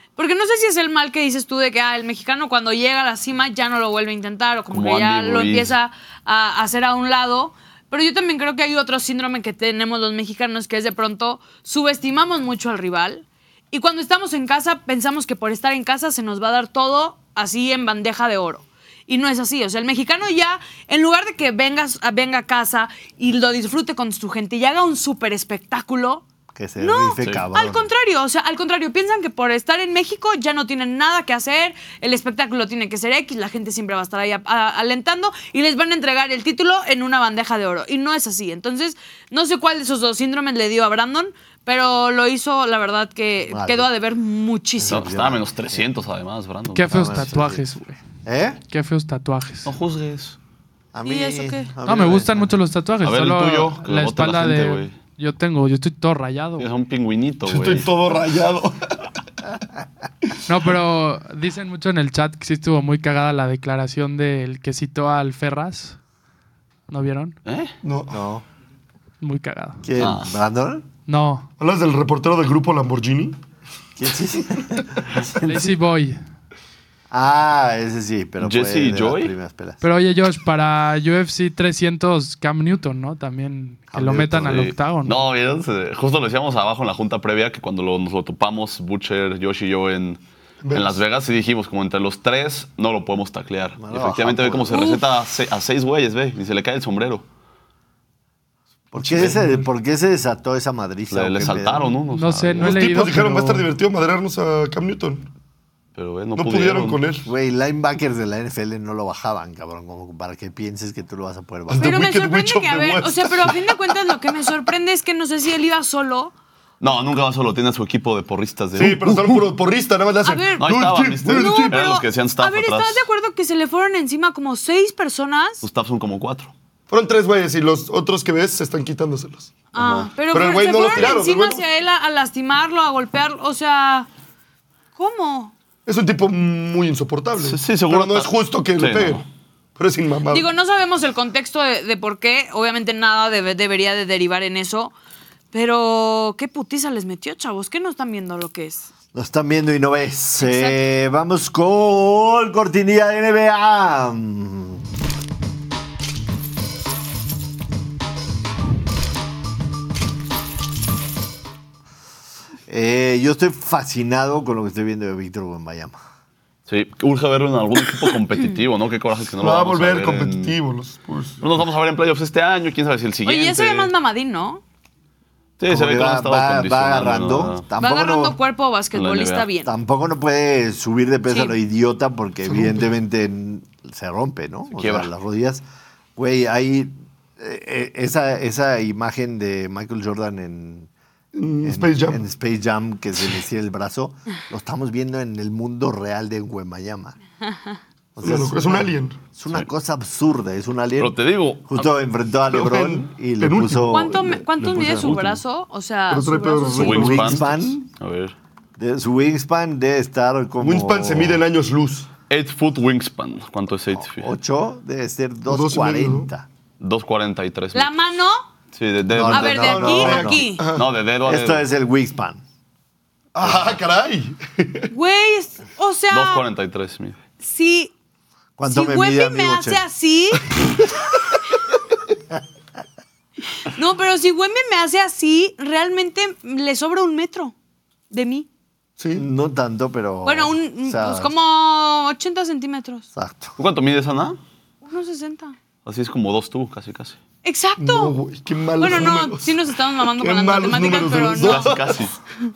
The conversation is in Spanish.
Porque no sé si es el mal que dices tú de que ah, el mexicano cuando llega a la cima ya no lo vuelve a intentar o como, Como que ya Andy lo Ruiz. empieza a hacer a un lado. Pero yo también creo que hay otro síndrome que tenemos los mexicanos que es de pronto subestimamos mucho al rival. Y cuando estamos en casa pensamos que por estar en casa se nos va a dar todo así en bandeja de oro. Y no es así. O sea, el mexicano ya, en lugar de que vengas, a- venga a casa y lo disfrute con su gente y haga un súper espectáculo, Que se no, rife Sí. cabrón. al contrario, o sea, al contrario, piensan que por estar en México ya no tienen nada que hacer, el espectáculo tiene que ser X, la gente siempre va a estar ahí a- a- alentando y les van a entregar el título en una bandeja de oro. Y no es así. Entonces, no sé cuál de esos dos síndromes le dio a Brandon, pero lo hizo, la verdad, que Mal. quedó a deber No, pues, muchísimo. estaba a menos 300 además, Brandon. Qué feos no, no, sí, tatuajes, güey. ¿Eh? Qué feos tatuajes. No juzgues. A ¿Y eso qué? a No, mí me no gustan me- mucho los tatuajes. A ver, el solo tuyo, que la lo bota la espalda gente, de. güey. Yo tengo, yo estoy todo rayado. Es un pingüinito, Yo estoy güey. todo rayado. No, pero dicen mucho en el chat que sí estuvo muy cagada la declaración del que citó al Ferraz. ¿No vieron? ¿Eh? No. No. Muy cagado. ¿Quién? Ah. ¿Brandon? No, ¿Hablas del reportero del grupo Lamborghini? ¿Quién sí? Lazy Boy. ah, ese sí, pero Jesse fue de Joy. las primeras pelas. Pero oye, Josh, para UFC 300, Cam Newton, ¿no? También que Cam lo Newton, metan al Sí. octágono. No, vieron, se- justo lo decíamos abajo en la junta previa que cuando lo- nos lo topamos, Butcher, Josh y yo en, en Vegas. Las Vegas, y dijimos, como entre los tres, no lo podemos taclear. Bueno, Y ah, efectivamente, ve cómo se Uf. receta a, se- a seis güeyes, ve, y se le cae el sombrero. ¿Por qué, se, por qué se desató esa madriza? Le, ¿O le qué saltaron, pedo? ¿no? No sé, sabe, no Los le- leído, tipos dijeron, pero- va a estar divertido maderarnos a Cam Newton. Pero ve, no, No, pudieron. con él. Güey, linebackers de la NFL no lo bajaban, cabrón, como para que pienses que tú lo vas a poder bajar. The Pero me Wicked sorprende Witch of que, a the ver, West. o sea, pero a fin de cuentas lo que me sorprende es que no sé si él iba solo. No, nunca va solo, tiene a su equipo de porristas. De, Sí, pero son puros porristas, nada más le hacen. A ver. No, Uh, ahí "Good estaba, team, ¿viste? good No, team". Eran los que decían staff a ver, atrás. ¿estás de acuerdo que se le fueron encima como seis personas? Sus staff son como cuatro. Fueron tres güeyes y los otros que ves se están quitándoselos. Ah, pero, Pero el fue- güey se no lo fueron tiraron, el encima güey no- hacia él a, a lastimarlo, a golpearlo. O sea, ¿cómo? Es un tipo muy insoportable. Sí, sí, seguro. Pero no es justo que le Sí, peguen. no. Pero es inmamable. Digo, no sabemos el contexto de, de por qué. Obviamente nada debe- debería de derivar en eso. Pero qué putiza les metió, chavos. ¿Qué no están viendo lo que es? Lo están viendo y no ves. Eh, vamos con cortinilla de NBA. Eh, yo estoy fascinado con lo que estoy viendo de Víctor Wembanyama. Sí, urge verlo en algún equipo competitivo, ¿no? Qué coraje que no lo va a vamos volver ver en- competitivo los Spurs. No nos vamos a ver en playoffs este año, quién sabe si el siguiente. Oye, eso ya más mamadín, ¿no? Sí, se Como ve que que lo han va, estado va- va condicionando, agarrando. ¿no? Va Tampoco agarrando no- cuerpo La NBA. basquetbolista bien. Tampoco no puede subir de peso Sí. a lo idiota porque rompe. evidentemente n- se rompe, ¿no? o quiebra. sea, las rodillas. Güey, ahí eh, eh, esa, esa imagen de Michael Jordan en, Mm, en- Space Jam. en Space Jam que se le cierra el brazo, lo estamos viendo en el mundo real de Huemayama. O sea, Es una- es un alien. Es una cosa absurda, es un alien. Pero te digo, ah, Justo enfrentó a LeBron pen- y le penúltimo. puso... ¿Cuánto, me- le- cuánto le puso mide su el- brazo? O sea, Pero su trae brazo pedos sí. su Wingspan. wingspan. A ver. de- su wingspan debe estar como... Winspan se mide en años luz. 8 foot wingspan. ¿Cuánto es 8 feet? 8 debe ser Dos y medio, ¿no? 2.40. 2.43. La mano, Sí, de No, dedo. a no, ver, no, de no, aquí no, a no. aquí. No, de dedo a dedo. Esto es el wingspan. ¡Ah, caray! Güey, es- o sea, 2.43, mira. si, si ¿Cuánto me mide Wemby a mí, me Boche? hace así. No, pero si Wemby me hace así, realmente le sobra un metro. de mí. Sí. No tanto, Oh, pero. Bueno, un, o sea, pues como 80 centímetros, Exacto. ¿Tú cuánto mides, Ana? unos 60. Así es como dos tú, casi, casi. Exacto. No, güey, qué malos bueno, no, números. sí nos estamos mamando Qué con las malos matemáticas, números pero los no. dos. Casi, casi.